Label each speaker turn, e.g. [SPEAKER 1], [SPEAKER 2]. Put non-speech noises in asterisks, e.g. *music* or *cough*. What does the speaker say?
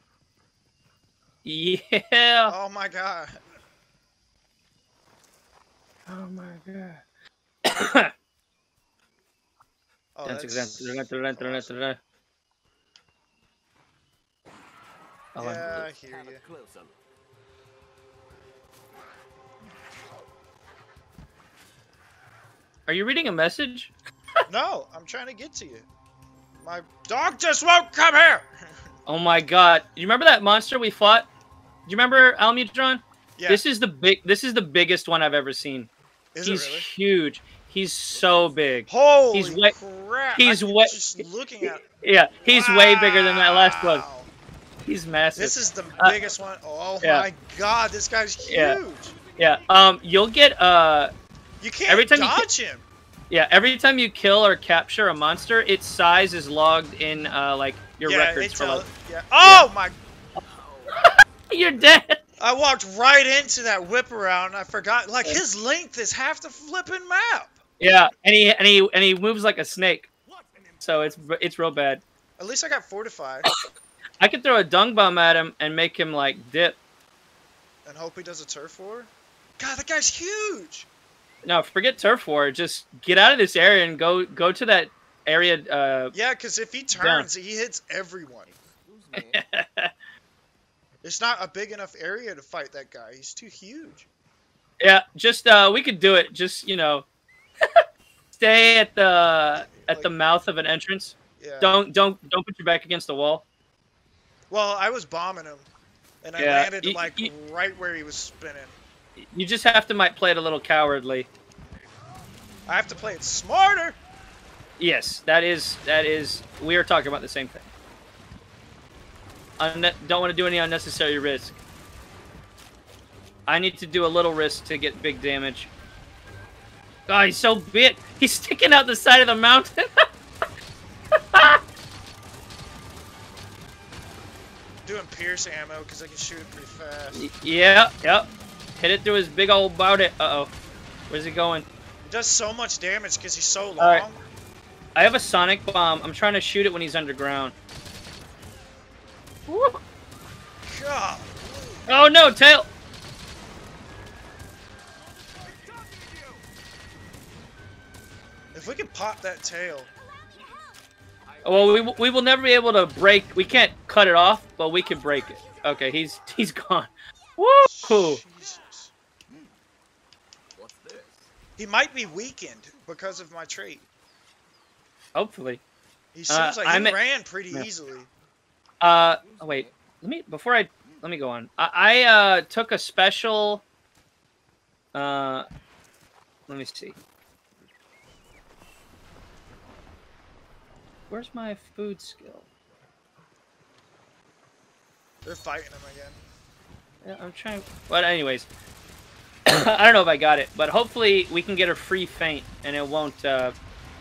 [SPEAKER 1] Yeah.
[SPEAKER 2] Oh my god.
[SPEAKER 1] Oh my god. *coughs*
[SPEAKER 2] Oh,
[SPEAKER 1] That's
[SPEAKER 2] that's...
[SPEAKER 1] exactly.
[SPEAKER 2] awesome.
[SPEAKER 1] Oh,
[SPEAKER 2] Yeah, I hear you.
[SPEAKER 1] Are you reading a message? *laughs*
[SPEAKER 2] No, I'm trying to get to you. My dog just won't come here. *laughs*
[SPEAKER 1] Oh my god. You remember that monster we fought? Do you remember Almudron?
[SPEAKER 2] yeah.
[SPEAKER 1] This is the big this is the biggest one I've ever seen.
[SPEAKER 2] is
[SPEAKER 1] he's
[SPEAKER 2] really?
[SPEAKER 1] huge. He's so big.
[SPEAKER 2] Holy
[SPEAKER 1] he's way-
[SPEAKER 2] crap!
[SPEAKER 1] he's way-
[SPEAKER 2] Just looking at.
[SPEAKER 1] Yeah, he's way bigger than that last one.
[SPEAKER 2] Wow.
[SPEAKER 1] He's massive.
[SPEAKER 2] This is the
[SPEAKER 1] Uh,
[SPEAKER 2] biggest one. Oh
[SPEAKER 1] yeah.
[SPEAKER 2] my god, this guy's huge.
[SPEAKER 1] Yeah. yeah. Um you'll get uh
[SPEAKER 2] You can't
[SPEAKER 1] Every time you
[SPEAKER 2] dodge him.
[SPEAKER 1] yeah, every time you kill or capture a monster, its size is logged in uh like your
[SPEAKER 2] yeah,
[SPEAKER 1] records for like
[SPEAKER 2] yeah. Oh my! *laughs*
[SPEAKER 1] You're dead.
[SPEAKER 2] I walked right into that whip around. I forgot. Like his length is half the flipping map.
[SPEAKER 1] Yeah, and he and he and he moves like a snake. So it's it's real bad.
[SPEAKER 2] At least I got fortified *coughs*
[SPEAKER 1] I could throw a dung bomb at him and make him like dip.
[SPEAKER 2] and hope he does a turf war. God, that guy's huge.
[SPEAKER 1] No, forget turf war. Just get out of this area and go go to that area. Uh,
[SPEAKER 2] Yeah, because if he turns, he hits everyone. *laughs* It's not a big enough area to fight that guy. He's too huge.
[SPEAKER 1] yeah, just uh, we could do it. Just you know, stay at the at the mouth of an entrance.
[SPEAKER 2] Yeah.
[SPEAKER 1] Don't don't don't put your back against the wall.
[SPEAKER 2] Well, I was bombing him, and I
[SPEAKER 1] Yeah,
[SPEAKER 2] landed
[SPEAKER 1] you-
[SPEAKER 2] like
[SPEAKER 1] you-
[SPEAKER 2] right where he was spinning.
[SPEAKER 1] You just have to might play it a little cowardly.
[SPEAKER 2] I have to play it smarter.
[SPEAKER 1] Yes, that is that is. We are talking about the same thing. Unne- don't want to do any unnecessary risk. I need to do a little risk to get big damage. God, he's so big. He's sticking out the side of the mountain. *laughs*
[SPEAKER 2] Doing pierce ammo because I can shoot it pretty fast.
[SPEAKER 1] Yeah, yep. Hit it through his big old body. Uh oh. Where's he going?
[SPEAKER 2] He does so much damage because he's so long.
[SPEAKER 1] Alright. I have a sonic bomb. I'm trying to shoot it when he's underground. Woo.
[SPEAKER 2] God.
[SPEAKER 1] Oh no, tail!
[SPEAKER 2] Pop that tail.
[SPEAKER 1] Well, we, we will never be able to break. We can't cut it off, but we can break it. Okay, he's *laughs* he's gone. Woo!
[SPEAKER 2] Jesus.
[SPEAKER 3] What's this?
[SPEAKER 2] He might be weakened because of my trait.
[SPEAKER 1] Hopefully.
[SPEAKER 2] He seems
[SPEAKER 1] Uh,
[SPEAKER 2] like he
[SPEAKER 1] I'm at-
[SPEAKER 2] ran pretty
[SPEAKER 1] Yeah.
[SPEAKER 2] easily.
[SPEAKER 1] Uh, oh, wait. Let me before I let me go on. I, I uh took a special. Uh, let me see. Where's my food skill?
[SPEAKER 2] They're fighting him again.
[SPEAKER 1] Yeah, I'm trying. But anyways, *coughs* I don't know if I got it, but hopefully we can get a free faint, and it won't. Uh,